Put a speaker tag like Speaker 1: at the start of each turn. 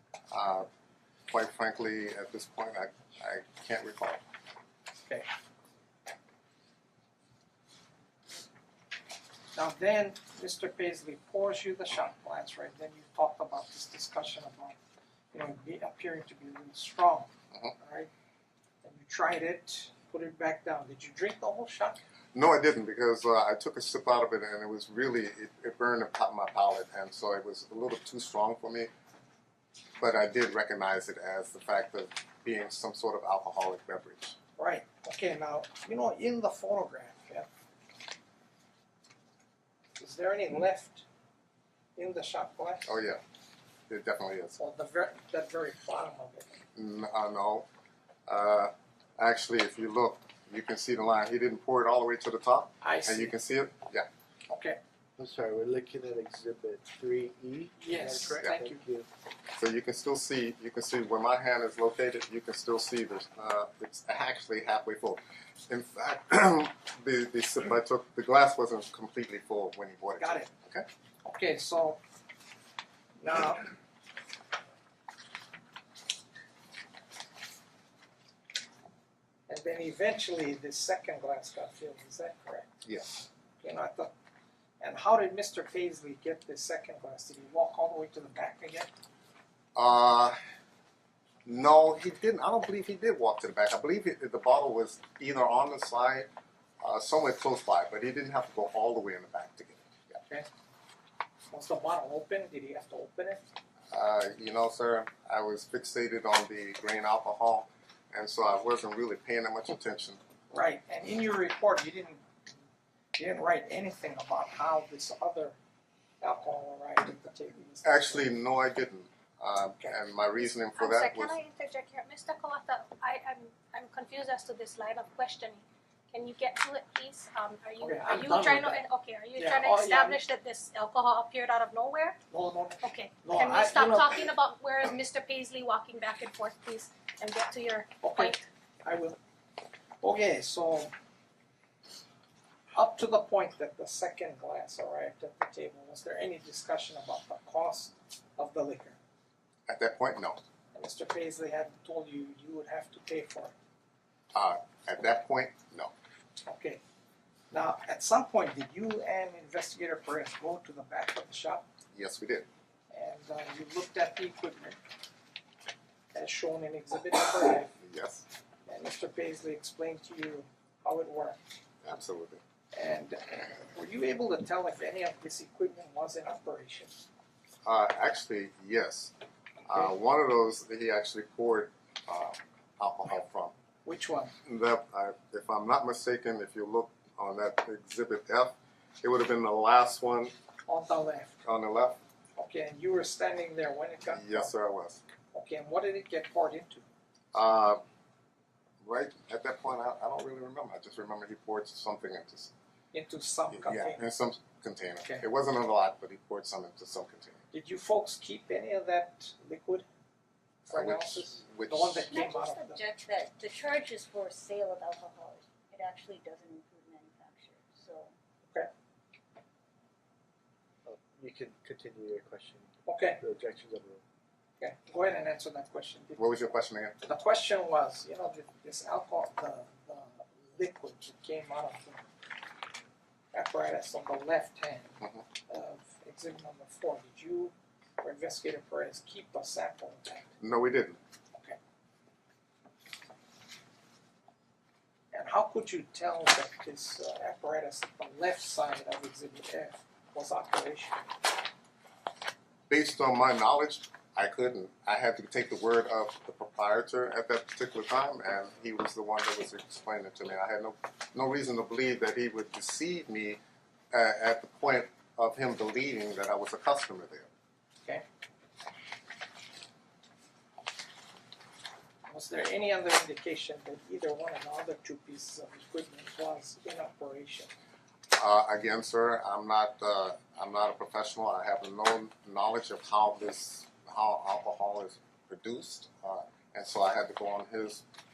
Speaker 1: Uh, quite frankly, at this point, I, I can't recall.
Speaker 2: Now then, Mr. Paisley pours you the shot glass, right, then you talked about this discussion about, you know, be appearing to be really strong,
Speaker 1: Mhm.
Speaker 2: alright? And you tried it, put it back down, did you drink the whole shot?
Speaker 1: No, I didn't because uh, I took a sip out of it and it was really it, it burned the top of my palate and so it was a little too strong for me. But I did recognize it as the fact of being some sort of alcoholic beverage.
Speaker 2: Right, okay, now, you know, in the photograph, yeah. Is there any left in the shot glass?
Speaker 1: Oh yeah, it definitely is.
Speaker 2: Or the ver- that very bottom of it?
Speaker 1: N- uh, no, uh, actually, if you look, you can see the line. He didn't pour it all the way to the top,
Speaker 2: I
Speaker 1: and you
Speaker 2: see,
Speaker 1: can see it. Yeah.
Speaker 2: okay,
Speaker 3: I'm sorry, we're looking at exhibit three E.
Speaker 2: Yes,
Speaker 3: correct?
Speaker 2: thank
Speaker 3: Thank you.
Speaker 1: So you can still see, you can see where my hand is located. You can still see this. Uh, it's actually halfway full. In fact, the the sip I took, the glass wasn't completely full when he bought it.
Speaker 2: got it.
Speaker 1: Okay.
Speaker 2: Okay, so now And then eventually the second glass got filled, is that correct?
Speaker 1: Yes.
Speaker 2: You know, I thought and how did Mister Paisley get the second glass? Did he walk all the way to the back again?
Speaker 1: Uh, no, he didn't. I don't believe he did walk to the back. I believe it, the bottle was either on the side, uh, somewhere close by, but he didn't have to go all the way in the back to get it. Yeah.
Speaker 2: Was the bottle open? Did he have to open it?
Speaker 1: Uh, you know, sir, I was fixated on the grain alcohol, and so I wasn't really paying that much attention.
Speaker 2: Right, and in your report, you didn't, you didn't write anything about how this other alcohol arrived at the table. Is that
Speaker 1: Actually, no, I didn't. Um, and my reasoning for
Speaker 4: I'm sorry,
Speaker 1: that
Speaker 4: can
Speaker 1: was
Speaker 4: I interject here? Mr. Kawata, I, I'm, I'm confused as to this line of questioning. Can you get to it, please? Um, are you,
Speaker 2: Okay,
Speaker 4: are
Speaker 2: I'm
Speaker 4: you
Speaker 2: done
Speaker 4: trying to,
Speaker 2: with
Speaker 4: okay, are you
Speaker 2: Yeah,
Speaker 4: trying to
Speaker 2: oh, yeah,
Speaker 4: establish that this alcohol appeared out of nowhere?
Speaker 2: No, no, no.
Speaker 4: Okay,
Speaker 2: No,
Speaker 4: can
Speaker 2: I-
Speaker 4: we stop
Speaker 2: you know-
Speaker 4: talking about where is Mr. Paisley walking back and forth, please, and get to your
Speaker 2: Okay,
Speaker 4: point?
Speaker 2: I will. Okay, so up to the point that the second glass arrived at the table, was there any discussion about the cost of the liquor?
Speaker 1: at that point. No,
Speaker 2: And Mr. Paisley had told you you would have to pay for it.
Speaker 1: uh, at that point, no.
Speaker 2: Okay. Now, at some point, did you and Investigator Perez go to the back of the shop
Speaker 1: Yes, we did.
Speaker 2: And uh you looked at the equipment as shown in exhibit number F,
Speaker 1: Yes,
Speaker 2: and Mr. Paisley explained to you how it worked.
Speaker 1: absolutely.
Speaker 2: And uh, were you able to tell if any of this equipment was in operation?
Speaker 1: Uh, actually, yes. Uh,
Speaker 2: Okay.
Speaker 1: one of those that he actually poured uh, alcohol from.
Speaker 2: Which one?
Speaker 1: That, I, if I'm not mistaken, if you look on that exhibit F, it would have been the last one
Speaker 2: On the left.
Speaker 1: on the left.
Speaker 2: Okay, and you were standing there when it got
Speaker 1: Yes, sir, I was.
Speaker 2: Okay, and what did it get poured into?
Speaker 1: Uh, right at that point, I, I don't really remember. I just remember he poured something into s-
Speaker 2: Into some container.
Speaker 1: Yeah, in some container.
Speaker 2: Oh, Okay.
Speaker 1: It wasn't a lot, but he poured some into some container.
Speaker 2: Did you folks keep any of that liquid for
Speaker 1: Uh, which-
Speaker 2: analysis?
Speaker 1: Which,
Speaker 2: The one that
Speaker 5: Can I
Speaker 2: came out
Speaker 5: just
Speaker 2: of the
Speaker 5: object that the charge is for sale of alcohol, it actually doesn't include manufacture, so.
Speaker 3: Oh, You can continue your question,
Speaker 2: Okay,
Speaker 3: the objections of the room.
Speaker 2: okay, go ahead and answer that question. Did
Speaker 1: what was your question again?
Speaker 2: The question was, you know, th- this alcohol, the, the liquid that came out of the apparatus on the left hand
Speaker 1: Mhm.
Speaker 2: of exhibit number four, did you or investigator Perez keep a sample of that?
Speaker 1: No, we didn't.
Speaker 2: And how could you tell that this uh, apparatus on the left side of exhibit F was operational?
Speaker 1: Based on my knowledge, I couldn't. I had to take the word of the proprietor at that particular time, and he was the one that was explaining it to me. I had no no reason to believe that he would deceive me uh, at the point of him believing that I was a customer there.
Speaker 2: Was there any other indication that either one of the other two pieces of equipment was in operation?
Speaker 1: Uh, again, sir, I'm not, uh, I'm not a professional. I have no knowledge of how this, how alcohol is produced. Uh, and so I had to go on his